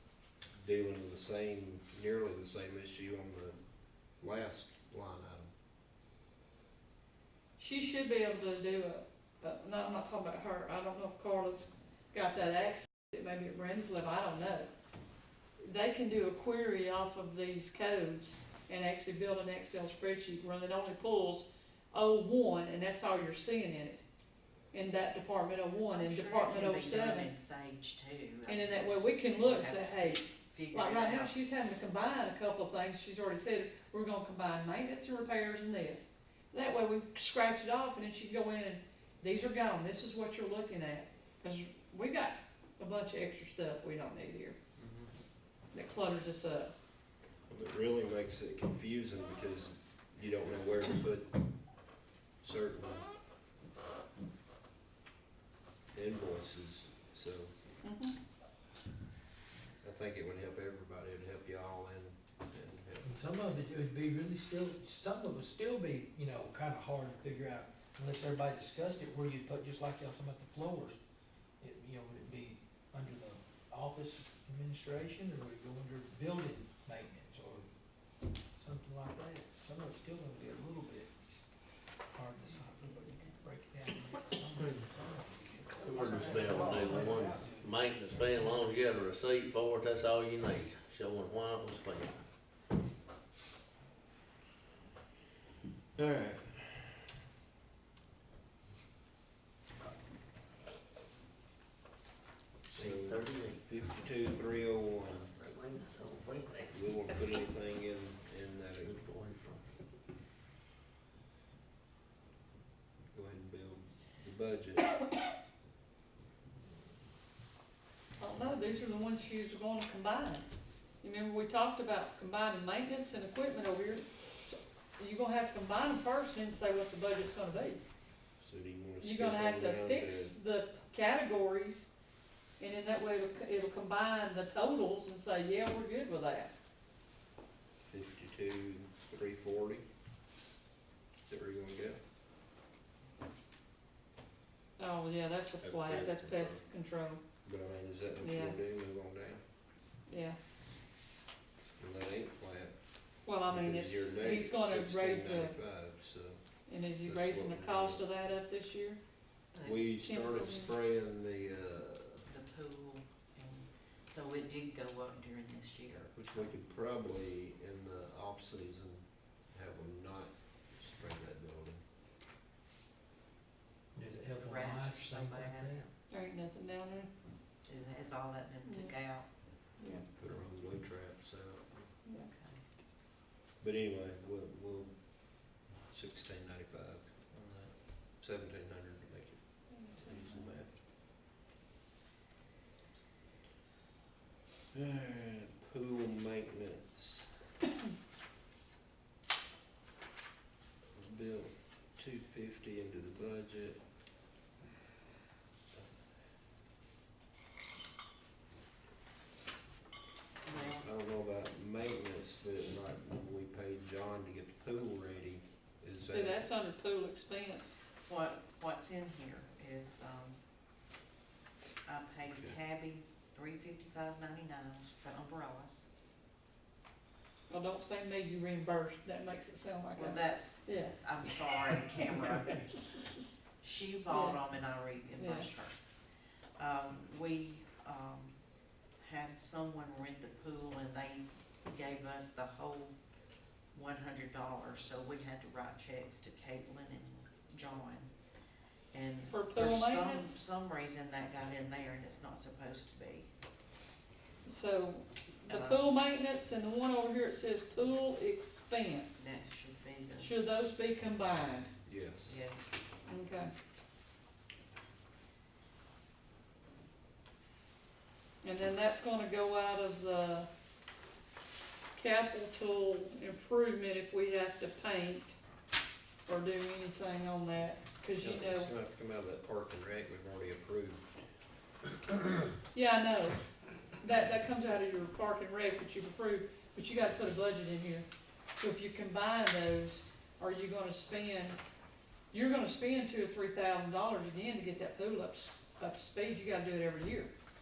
dealing with the same, nearly the same issue on the last line item. She should be able to do it, but no, I'm not talking about her. I don't know if Carla's got that access, maybe at Renslip, I don't know. They can do a query off of these codes and actually build an Excel spreadsheet, where it only pulls O one, and that's all you're seeing in it. In that Department O one I'm and sure it Department can O be done seven. in Sage too. I And in mean, that way, just we can look, have say, to hey, figure Like it right now, out. she's having to combine a couple of things, she's already said, we're gonna combine maintenance and repairs and this. That way we scratch it off and then she can go in and, these are gone, this is what you're looking at. Cause we got a bunch of extra stuff we don't need here that clutters us up. It really makes it confusing because you don't know where to put certain invoices, so I think it would help everybody, it'd help y'all and, and help And some of it would be really still, some of it would still be, you know, kinda hard to figure out unless everybody discussed it, where you put, just like y'all talking about the floors. It, you know, would it be under the office administration or would it go under building maintenance or something like that? Some of it's still gonna be a little bit hard to decipher, but you can break it down. We're just be able to do the one maintenance fee, as long as you got a receipt for it, that's all you need, showing why it was spent. Alright. So, Fifty-two, three oh one, we won't put anything in, in that, go ahead and build the budget. I don't know, Oh, these are the ones she was gonna combine. You Remember, we talked about combining maintenance and equipment over here. So You're gonna have to combine them first and then say what the budget's gonna be. So do you wanna skip You're gonna have on to down fix the categories, and in that way, it'll, it'll combine the totals and say, yeah, we're good with that. Fifty-two, three forty. Is that where you're gonna go? Oh, yeah, that's a That's pest flat, that's pest control, But I mean, is that what Yeah. you're gonna do, move on down? yeah. And that ain't flat. Well, I mean, because it's, your net he's gonna raise 16.95, the, so. and is he That's raising the what we're cost of doing. that up this year? We Can't started remember. spraying the, uh, The pool, and so it did go up during this year. which we could probably in the off-season have them not spray that building. Does it help on Rats or lights or something like something. that? There ain't nothing down Is- Has all that been took Mm. out? there, yeah, put our own glue traps out. yeah. Okay. But anyway, we'll, we'll sixteen ninety-five on that, seventeen hundred to make it easy math. Alright, pool maintenance. Built two fifty into the budget. Well, I don't know about maintenance, but like when we paid John to get the pool ready, is that? See, that's under pool expense, What, what's in here is, um, I paid Tabby three fifty-five ninety-nine for umbrellas. well, don't say me you reimbursed, that makes it sound like Well, that, that's, yeah. I'm sorry, camera. She bought them and I reimbursed her. Um, we, um, had someone rent the pool and they gave us the whole one hundred dollars, so we had to write checks to Caitlin and John. And For for pool some, maintenance, some reason that got in there and it's not supposed to be. so the Uh, pool maintenance and the one over here, it says pool expense. That should be the, Should those be combined? Yes. yes, Okay. And then that's gonna go out of the capital improvement if we have to paint or do anything on that, cause you know, It's gonna have to come out of that park and rec we've already approved. yeah, I know. That, that comes out of your park and rec that you've approved, but you gotta put a budget in here. So if you combine those, are you gonna spend, you're gonna spend two or three thousand dollars again to get that pool up, s- up to speed, you gotta do it every year.